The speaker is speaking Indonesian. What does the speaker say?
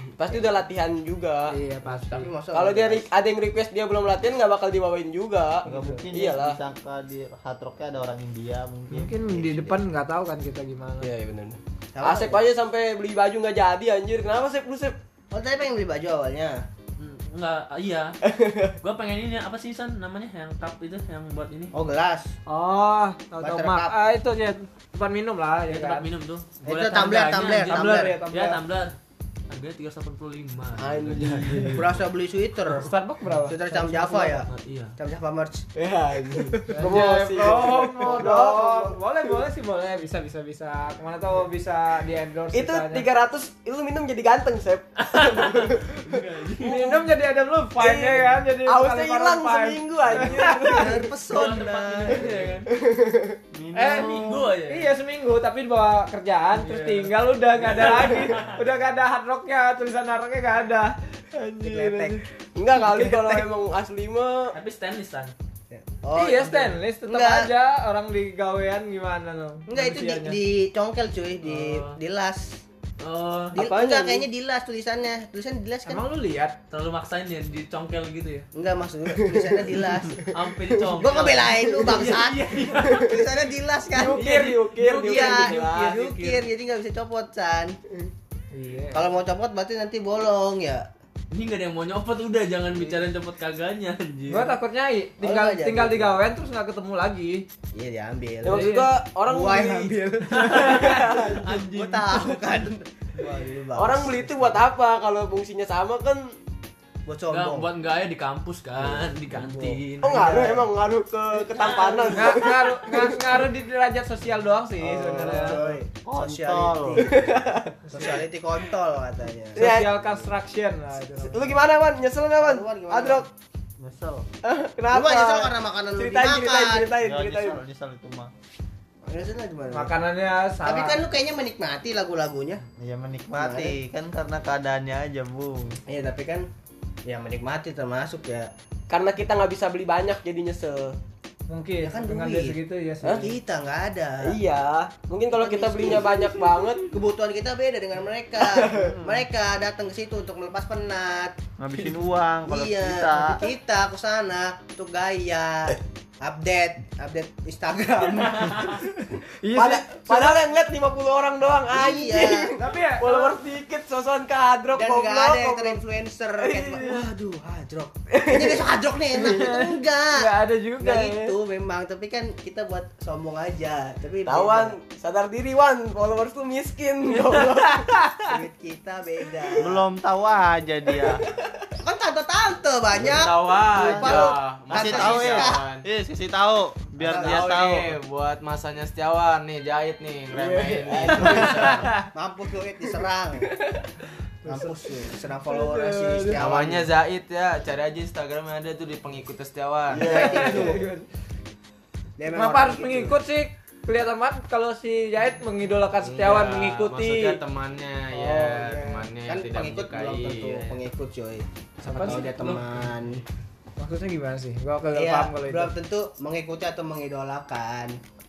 Pasti udah latihan juga. Iya pasti. Tapi masa Kalau dia re- ada yang request dia belum latihan nggak bakal dibawain juga. Gak mungkin ya, Iyalah. disangka di hard rocknya ada orang India mungkin. Iya, Mungkin di depan nggak tahu kan kita gimana. Iya, iya benar. Sama Asep aja. aja sampai beli baju nggak jadi anjir. Kenapa Sep lu Sep? Oh tadi pengen beli baju awalnya. Hmm, Enggak, iya. Gua pengen ini apa sih San namanya yang cup itu yang buat ini? Oh gelas. Oh, tahu-tahu Buttercup. mak. Ah itu dia depan minum lah ya Iya, Ya, kan. tempat minum tuh. Itu liat tumbler, harganya, tumbler, anjing. tumbler. ya, Ya, tumbler. tumbler. Harganya 385. Anjir. Berasa beli sweater. Starbucks berapa? Sweater cam Java ya. Ah, iya. Cam Java merch. Ya anjir. Promosi. Promosi. Promo Oh, dong. Boleh, boleh sih, boleh. Bisa, bisa, bisa. Kemana tahu bisa di endorse Itu 300 lu minum jadi ganteng Sep. minum jadi ada lu fine-nya kan. Jadi Ausnya Alvaro hilang fine. seminggu anjir. Pesona. Iya, kan? Eh, Minggu aja. kan? Iya seminggu, tapi dibawa kerjaan terus tinggal udah nggak ada lagi, udah nggak ada hard rocknya, tulisan hard rocknya nggak ada. Anjir. Dikletek. Enggak kali kalau emang asli mah Tapi stainless kan. Oh iya stainless tetap Nggak. aja orang di gawean gimana dong? Enggak itu di, manusianya. di congkel cuy di Oh. di las. Oh, Di, Apanya, enggak Ji? kayaknya di las tulisannya. Tulisan di las kan. Emang lu lihat? terlalu maksain ya dicongkel gitu ya. Enggak maksud gue tulisannya di las. Hampir dicongkel. Gua ngebelain lu bangsat. Tulisannya di las kan. diukir diukir Iya, diukir. diukir, diukir. diukir, jadi nggak bisa copot San. Iya. Kalau mau copot berarti nanti bolong ya. Ini nggak ada yang mau nyopot udah jangan bicara copot kagaknya anjir. Iya. Gua takutnya Oh, i- tinggal Orang aja. tinggal digawen terus nggak ketemu lagi. Iya diambil. Ya maksud gua orang Gua yang beli, Iya. ambil. Anjing. Gua tahu kan. Gua ambil, Bang. orang beli itu buat apa? Kalau fungsinya sama kan buat Nggak, sombong. buat enggak ya di kampus kan, di kantin. Iya. oh ngaruh emang ngaruh ke ketampanan. Nggak ngaruh nggak ngaruh di derajat sosial doang sih Oh. sebenarnya. Coy, Kontol. Sociality. Sociality kontol katanya. Ya. Social construction lah itu. namanya. Lu gimana, Wan? Nyesel enggak, Wan? Wan, gimana, Wan? Adrok. Nyesel. Kenapa? Lu aja soal karena makanan lu ceritain, dimakan. ceritain, ceritain, Nggak, ceritain. nyesel, nyesel itu mah. Alasan lah gimana? Makanannya salah. Tapi kan lu kayaknya menikmati lagu-lagunya. Ya menikmati kan karena keadaannya aja, Bung. Iya, tapi kan ya menikmati termasuk ya. Karena kita nggak bisa beli banyak jadi nyesel. mungkin Ya kan dengan duit. duit segitu ya sih. Kita nggak ada. Iya, mungkin kalau kita Habis. belinya banyak banget Kebutuhan kita beda dengan mereka. mereka datang ke situ untuk melepas penat. Ngabisin uang kalau iya, kita. kita ke sana untuk gaya update update Instagram. Iya pada, sih. padahal yang lihat 50 orang doang anjing. iya. Tapi ya Followers dikit, sosokan kadrok Dan goblok. nggak ada yang goblok. terinfluencer kayak cuma, waduh hadrok. Ini besok hadrok nih enak. Itu enggak. nggak ada juga. Enggak ya. gitu memang, tapi kan kita buat sombong aja. Tapi Tahu, Wan, sadar diri Wan, followers tuh miskin Iya. goblok. beda. duit kita beda. Belum tahu aja dia. Kan tante-tante banyak. Tahu Lupa aja. lu. Masih Kata tahu si ya. Setiawan. Iya, kasih tahu biar dia tahu. Nih, buat masanya Setiawan nih jahit nih, ngeremehin nih. Mampus lu Ed, diserang. Mampus lu diserang follower si Iya. Setiawan. Awalnya Zaid ya, cari aja Instagramnya ada tuh di pengikut Setiawan. Dia memang Kenapa harus orang gitu. mengikut sih? Kelihatan banget kalau si Jahit mengidolakan Setiawan Enggak, mengikuti. Iya, Maksudnya temannya ya, iya. temannya Kan yang tidak pengikut belum menyukai. tentu ya. pengikut coy. Sama Apaan tahu sih? dia teman. Maksudnya gimana sih? Gua kagak paham Iya, kalau itu. belum tentu mengikuti atau mengidolakan.